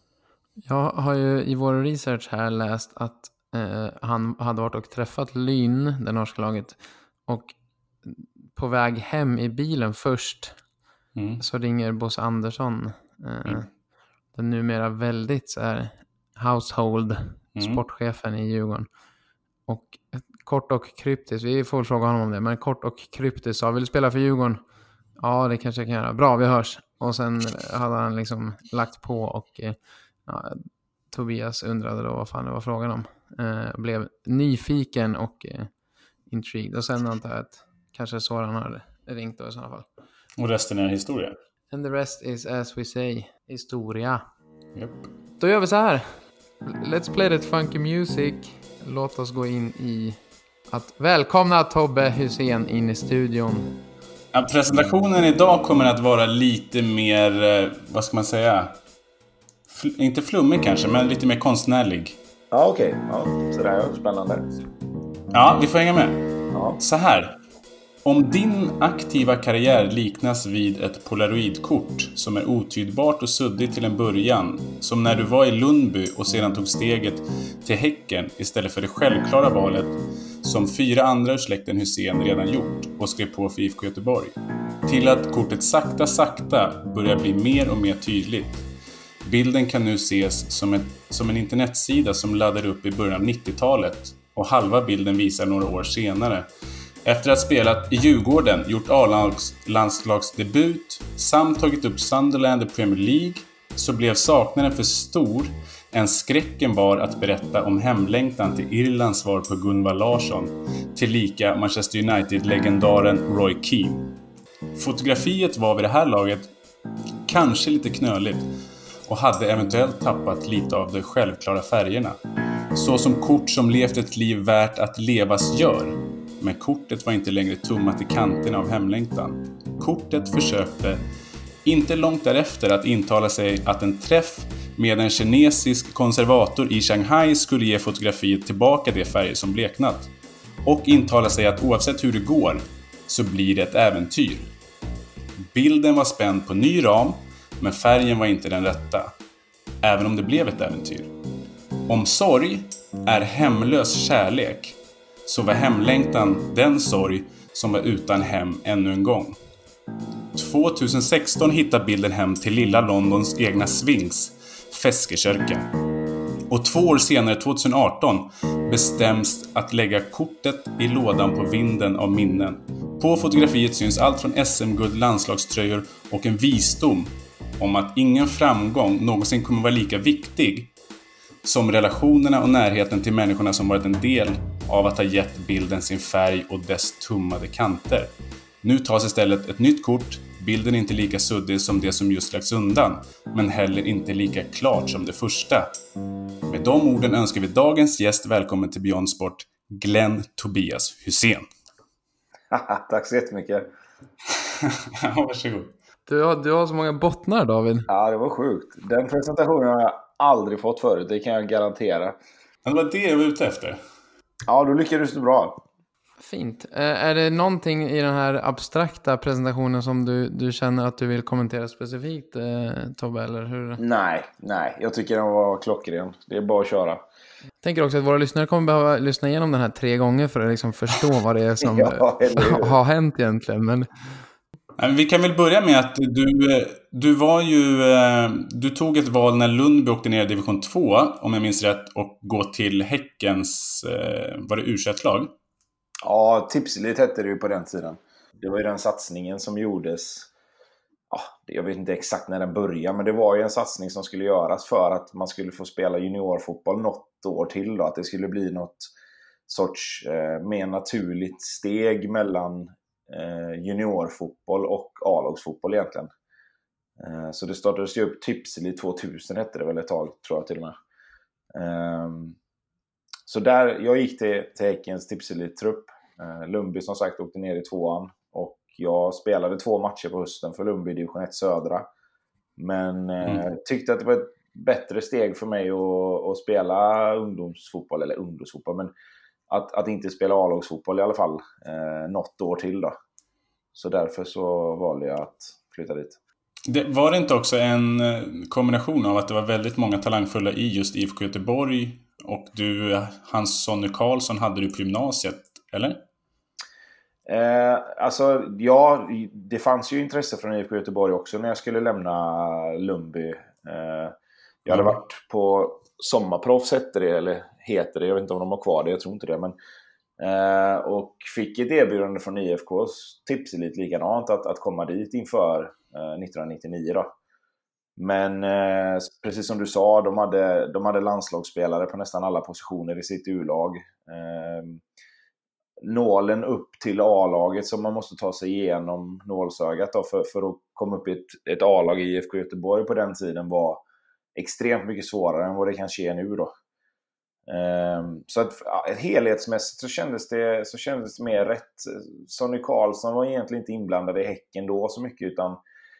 Jag har ju i vår research här läst att eh, han hade varit och träffat Lyn, det norska laget. Och på väg hem i bilen först Mm. så ringer Bosse Andersson. Eh, Mm. Den numera väldigt så här household Mm. sportchefen i Djurgården. Och kort och kryptiskt, vi får fråga honom om det, men kort och kryptiskt sa vill du spela för Djurgården? Ja, det kanske jag kan göra. Bra, vi hörs. Och sen hade han liksom lagt på och eh, ja, Tobias undrade då vad fan det var frågan om. Eh, blev nyfiken och eh, intrigued. Och sen antar jag att kanske Soran har ringt då i sådana fall. Och resten är historia. And the rest is as we say, historia. Japp. Då gör vi så här. Let's play that funky music. Låt oss gå in i att välkomna Tobbe Hussein in i studion. Ja, presentationen idag kommer att vara lite mer, eh, vad ska man säga? Fl- inte flummig kanske, men lite mer konstnärlig. Ja, okej. Ja, sådär. Spännande. Ja, vi får hänga med. Ja. Så här. Om din aktiva karriär liknas vid ett polaroidkort som är otydbart och suddigt till en början, som när du var i Lundby och sedan tog steget till Häcken istället för det självklara valet som fyra andra ur släkten Hussein redan gjort och skrev på för IFK Göteborg, till att kortet sakta, sakta börjar bli mer och mer tydligt. Bilden kan nu ses som, ett, som en internetsida som laddade upp i början av 90-talet och halva bilden visar några år senare efter att ha spelat i Djurgården, gjort A-landslagsdebut samt tagit upp Sunderland i Premier League så blev saknaden för stor än skräcken var att berätta om hemlängtan till Irlands svar på Gunvar Larsson, tillika Manchester United-legendaren Roy Keane. Fotografiet var vid det här laget kanske lite knöligt och hade eventuellt tappat lite av de självklara färgerna. Så som kort som levt ett liv värt att levas gör men kortet var inte längre tummat i kanterna av hemlängtan. Kortet försökte, inte långt därefter, att intala sig att en träff med en kinesisk konservator i Shanghai skulle ge fotografiet tillbaka de färger som bleknat. Och intala sig att oavsett hur det går, så blir det ett äventyr. Bilden var spänd på ny ram, men färgen var inte den rätta. Även om det blev ett äventyr. Om sorg är hemlös kärlek så var hemlängtan den sorg som var utan hem ännu en gång. 2016 hittar bilden hem till lilla Londons egna Sphinx, Feskekörka. Och två år senare, 2018, bestäms att lägga kortet i lådan på vinden av minnen. På fotografiet syns allt från SM-guld, landslagströjor och en visdom om att ingen framgång någonsin kommer vara lika viktig som relationerna och närheten till människorna som varit en del av att ha gett bilden sin färg och dess tummade kanter. Nu tas istället ett nytt kort, bilden är inte lika suddig som det som just lagts undan, men heller inte lika klart som det första. Med de orden önskar vi dagens gäst välkommen till Beyond Sport, Glenn Tobias Hussein. Tack så jättemycket. varsågod. Du har, du har så många bottnar David. Ja, det var sjukt. Den presentationen har jag aldrig fått förut, det kan jag garantera. Men det var det jag var ute efter. Ja, då lyckades du bra. Fint. Är det någonting i den här abstrakta presentationen som du, du känner att du vill kommentera specifikt, Tobbe? Eller hur? Nej, nej. Jag tycker den var klockren. Det är bara att köra. Jag tänker också att våra lyssnare kommer behöva lyssna igenom den här tre gånger för att liksom förstå vad det är som ja, har hänt egentligen. Men vi kan väl börja med att du, du var ju... Du tog ett val när Lundby åkte ner i division 2, om jag minns rätt, och gå till Häckens... Var det u lag Ja, Tipselit hette det ju på den tiden. Det var ju den satsningen som gjordes. Ja, jag vet inte exakt när den började, men det var ju en satsning som skulle göras för att man skulle få spela juniorfotboll något år till. Då, att det skulle bli något sorts eh, mer naturligt steg mellan eh, juniorfotboll och A-lagsfotboll egentligen. Eh, så det startades ju upp Tipselit 2000 hette det väl ett tag, tror jag till och med. Eh, så där, jag gick till, till Häckens Tipseli-trupp. Eh, Lundby som sagt åkte ner i tvåan och jag spelade två matcher på hösten för Lundby division 1 södra. Men eh, mm. tyckte att det var ett bättre steg för mig att, att spela ungdomsfotboll, eller ungdomsfotboll, men att, att inte spela A-lagsfotboll i alla fall eh, något år till. Då. Så därför så valde jag att flytta dit. Det, var det inte också en eh, kombination av att det var väldigt många talangfulla i just IFK Göteborg och du, Hans Sonny Karlsson hade du på gymnasiet, eller? Eh, alltså, ja, det fanns ju intresse från IFK Göteborg också när jag skulle lämna Lundby. Eh, jag hade mm. varit på sommarproffs hette det, eller heter det. Jag vet inte om de har kvar det, jag tror inte det. Men, eh, och fick ett erbjudande från IFKs tipselit likadant att, att komma dit inför eh, 1999. Då. Men eh, precis som du sa, de hade, de hade landslagsspelare på nästan alla positioner i sitt U-lag. Eh, nålen upp till A-laget som man måste ta sig igenom nålsögat då för, för att komma upp i ett, ett A-lag i IFK Göteborg på den tiden var extremt mycket svårare än vad det kanske är nu. Då. Um, så att helhetsmässigt så kändes, det, så kändes det mer rätt. Sonny Karlsson var egentligen inte inblandad i Häcken då så mycket utan